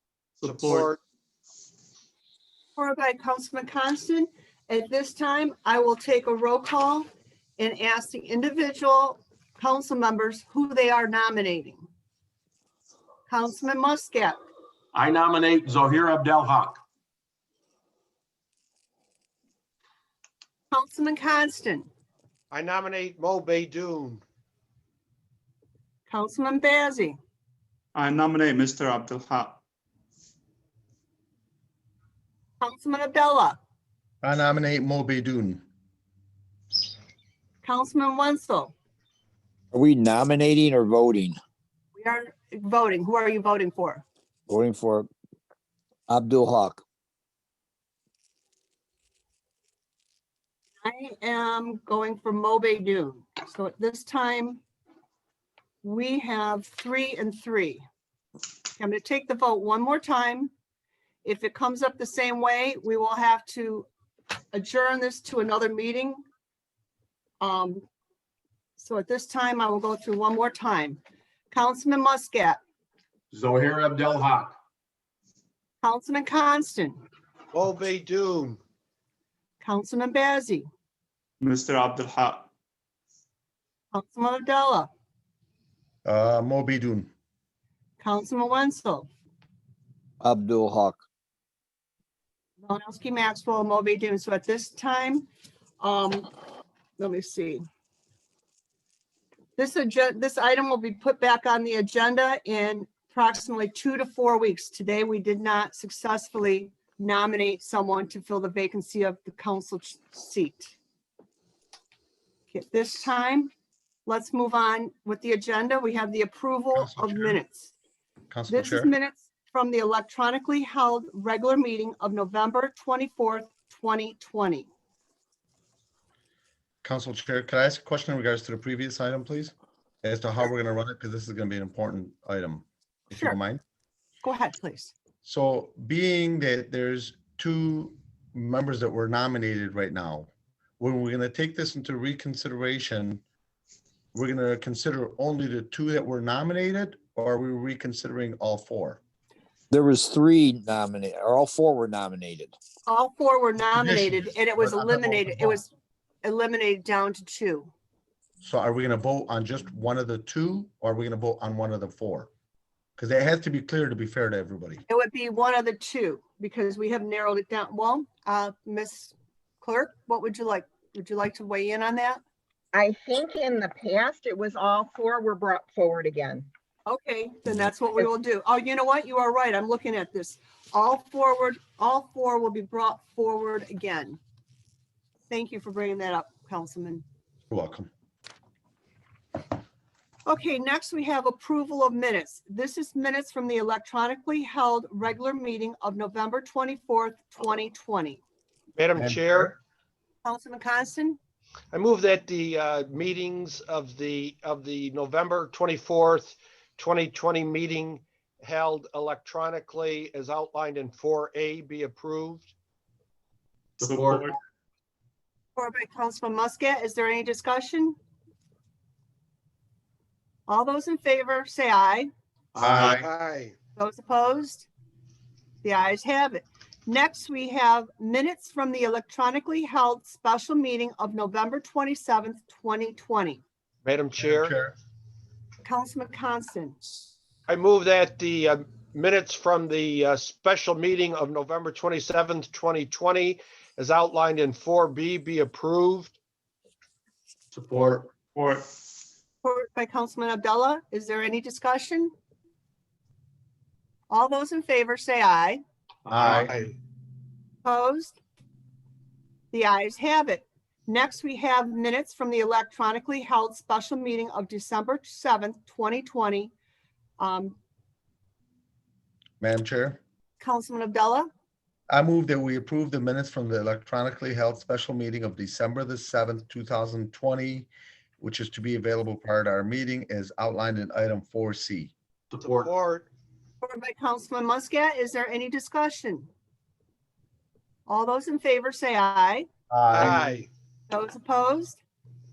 Support. Supported by Councilman Constant. At this time, I will take a roll call and ask the individual council members who they are nominating. Councilman Muscat, I nominate Zohair Abdel-Hak. Councilman Constant, I nominate Mo Baidoon. Councilman Bazey, I nominate Mr. Abdul Haq. Councilman Abdullah, I nominate Mo Baidoon. Councilman Wenzel. Are we nominating or voting? We are voting. Who are you voting for? Voting for Abdul Haq. I am going for Mobe Dune. So at this time, we have three and three. I'm going to take the vote one more time. If it comes up the same way, we will have to adjourn this to another meeting. Um, So at this time, I will go through one more time. Councilman Muscat, Zohair Abdel-Hak. Councilman Constant, Mo Baidoon. Councilman Bazey, Mr. Abdul Haq. Councilman Abdullah, Uh, Mo Baidoon. Councilman Wenzel, Abdul Haq. Malinowski, Maxwell, Moby Dune. So at this time, um, let me see. This agenda, this item will be put back on the agenda in approximately two to four weeks. Today, we did not successfully nominate someone to fill the vacancy of the council ch- seat. At this time, let's move on with the agenda. We have the approval Council of Chair? minutes. Council This Chair. is minutes from the electronically held regular meeting of November 24th, 2020. Council Chair, could I ask a question in regards to the previous item, please? As to how we're gonna run it, because this is gonna be an important item, if you Sure. don't mind. Go ahead, please. So being that there's two members that were nominated right now, when we're gonna take this into reconsideration, we're gonna consider only the two that were nominated, or are we reconsidering all four? There was three nominated, or all four were nominated. All four were nominated and it was but I'm not voting eliminated, it for. was eliminated down to two. So are we gonna vote on just one of the two, or are we gonna vote on one of the four? Because that has to be clear to be fair to everybody. It would be one of the two because we have narrowed it down. Well, uh, Ms. Clerk, what would you like? Would you like to weigh in on that? I think in the past, it was all four were brought forward again. Okay, then that's what we will do. Oh, you know what? You are right. I'm looking at this. All forward, all four will be brought forward again. Thank you for bringing that up, Councilman. You're welcome. Okay, next we have approval of minutes. This is minutes from the electronically held regular meeting of November 24th, 2020. Madam Madam Chair, Chair. Councilman Constant, I move that the uh, meetings of the, of the November 24th, 2020 meeting held electronically as outlined in 4A be approved. Support. or by Councilman Muscat, is there any discussion? All those in favor, say aye. Aye. Aye. Those opposed? The ayes have it. Next, we have minutes from the electronically held special meeting of November 27th, 2020. Madam Chair, Councilman Constant, I move that the uh, minutes from the uh, special meeting of November 27th, 2020 as outlined in 4B be approved. Support. Support. Support by Councilman Abdullah. Is there any discussion? All those in favor say aye. Aye. Opposed? The ayes have it. Next, we have minutes from the electronically held special meeting of December 7th, 2020. Um, Madam Chair, Councilman Abdullah, I move that we approve the minutes from the electronically held special meeting of December the seventh, two thousand twenty, which is to be available prior to our meeting as outlined in item four C. Support. Support. supported by Councilman Muscat. Is there any discussion? All those in favor say aye. Aye. Those opposed?